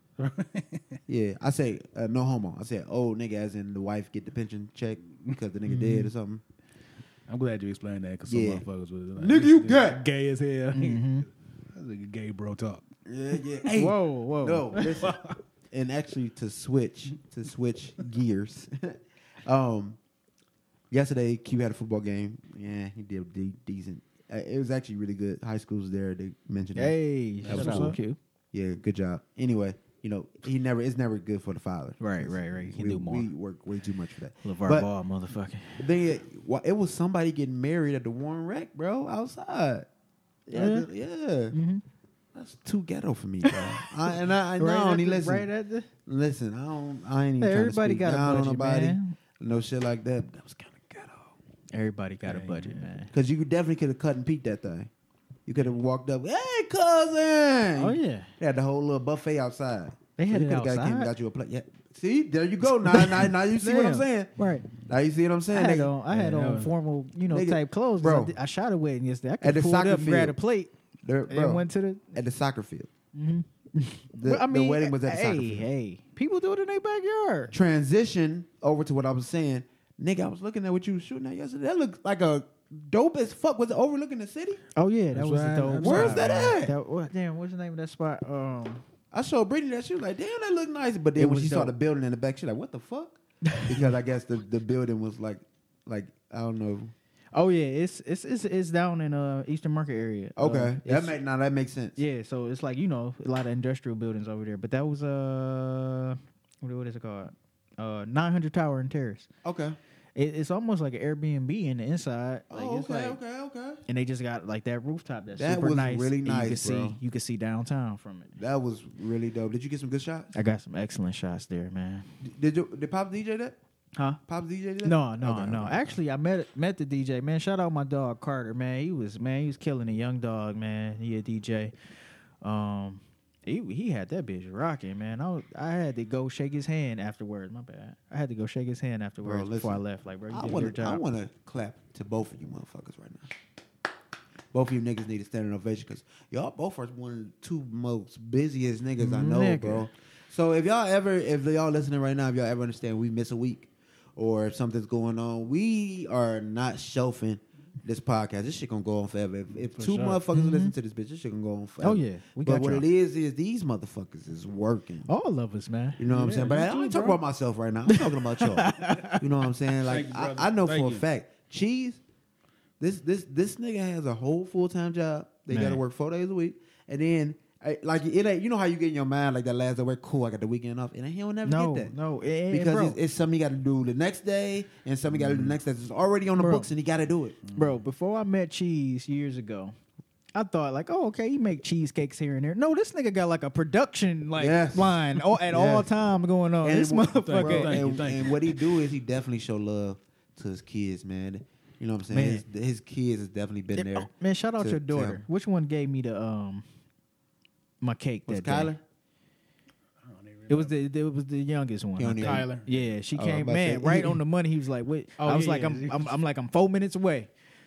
yeah, I say uh, no homo. I say old nigga as in the wife get the pension check because the nigga dead Mm-hmm. or something. I'm glad you explained that because Yeah. some motherfuckers was like, Nigga, this you Mm-hmm. nigga gay. gay as hell. That's like gay bro talk. Yeah, yeah. Hey, Whoa, whoa. No, listen. and actually, to switch to switch gears, um, yesterday Q had a football game. Yeah, he did de- decent. Uh, it was actually really good. High school's there. They mentioned it. Hey, That was shout out what's up. Q. Yeah, good job. Anyway, you know he never. It's never good for the father. Right, right, right. You can we, do more. We work way too much for that. LeVar but Ball, motherfucker. Then it, wa- it was somebody getting married at the Warren Rec, bro, outside. Yeah, Yeah. yeah. That's too ghetto for me, bro. I, and I, I, Mm-hmm. right no, at and he the, listen. Right at the. Listen, I don't. I ain't even. Hey, trying everybody to speak got a down on budget, nobody. man. No shit like that. That was kind of ghetto. Everybody got a budget, man. Cause you definitely could have cut and peeked that thing. You could have walked up. Hey, cousin. Oh yeah. They had the whole little buffet outside. They had you it coulda got- came and outside? Got you a plate. Yeah. See, there you go. Now, now, now you see what I'm Damn. saying. Right. Now you see what I'm I saying. had They- on, I had Yeah, that on was- formal, you know, Nigga, type clothes. bro. I, did- I shot a wedding yesterday. I At could the pull it soccer up and grab a field. plate they're- bro, and went to the. at the soccer field. Mhm. The, But, I mean, the wedding was at the hey, soccer field. hey, people do it in their backyard. Transition over to what I was saying. Nigga, I was looking at what you was shooting at yesterday. That looked like a dope as fuck. Was it overlooking the city? Oh yeah, that That's was right, the dope. that's Where's spot, that man. at? That, what, damn, what's the name of that spot? Um, I showed Brittany that she was like, "Damn, that look nice." But then It when was she saw dope. the building in the back, she like, "What the fuck?" because I guess the, the building was like, like I don't know. oh yeah, it's it's it's, it's down in uh Eastern Market area. Uh, Okay, that it's- make now that makes sense. yeah. So it's like you know a lot of industrial buildings over there, but that was uh what, what is it called? Uh, 900 Tower and Terrace. Okay. It, it's almost like an Airbnb in the inside. Like, oh, it's okay, like, okay, okay. And they just got like that rooftop that's That super was nice. really and You nice, could bro. see you could see downtown from it. That was really dope. Did you get some good shots? I got some excellent shots there, man. Did you, did Pop DJ that? Huh? Pop DJ today? No, no, Okay, no. okay. Actually, I met met the DJ man. Shout out my dog Carter man. He was man. He was killing a young dog man. He a DJ. Um, he he had that bitch rocking man. I was, I had to go shake his hand afterwards. My bad. I had to go shake his hand afterwards before I listen. left. Like bro, you I did your want to. job. I want to clap to both of you motherfuckers right now. Both of you niggas need a standing ovation because y'all both are one of the two most busiest niggas I know, Nigga. bro. So if y'all ever, if y'all listening right now, if y'all ever understand we miss a week or if something's going on, we are not shelving this podcast. This shit gonna go on forever. If, if For two sure. motherfuckers listen to this bitch, this shit gonna go on forever. Mm-hmm. Oh, yeah. We but got what y'all. it is is these motherfuckers is working. all of us man. You know what I'm Yeah, saying? But you I ain't too, talking bro. about myself right now. I'm talking about y'all. you know what I'm saying? Like Thank you, brother. I, I know Thank for you. a fact, cheese. This this this nigga has a whole full time job. They got to Man. work four days a week, and then I- like it ain't. You know how you get in your mind like that last day work. Cool, I got the weekend off, and he'll never No, get that. no, and- and because bro- it's, it's something you got to do the next day, and something you got to do Mm-hmm. the next day. It's already on the Bro. books, and you got to do it. Bro, before I met Cheese years ago, I thought like, oh, okay, he make cheesecakes here and there. No, this nigga got like a production like Yes. line all, at all Yes. time going on. this what- motherfucker. bro, Oh, Thank you, and- thank you. and what he do is he definitely show love to his kids, man. You know what I'm saying? Man. His, his kids has definitely been Yeah, there. oh, Man, shout out to- your to daughter. him. Which one gave me the um my cake Was that day? Kyler? I don't even It was the it was the youngest one. He I don't think. even- Tyler. Yeah, she Oh, I'm came about to man say- right on the money. He was like, "Wait," Oh, I was yeah, like, yeah. I'm, "I'm I'm like I'm four minutes away."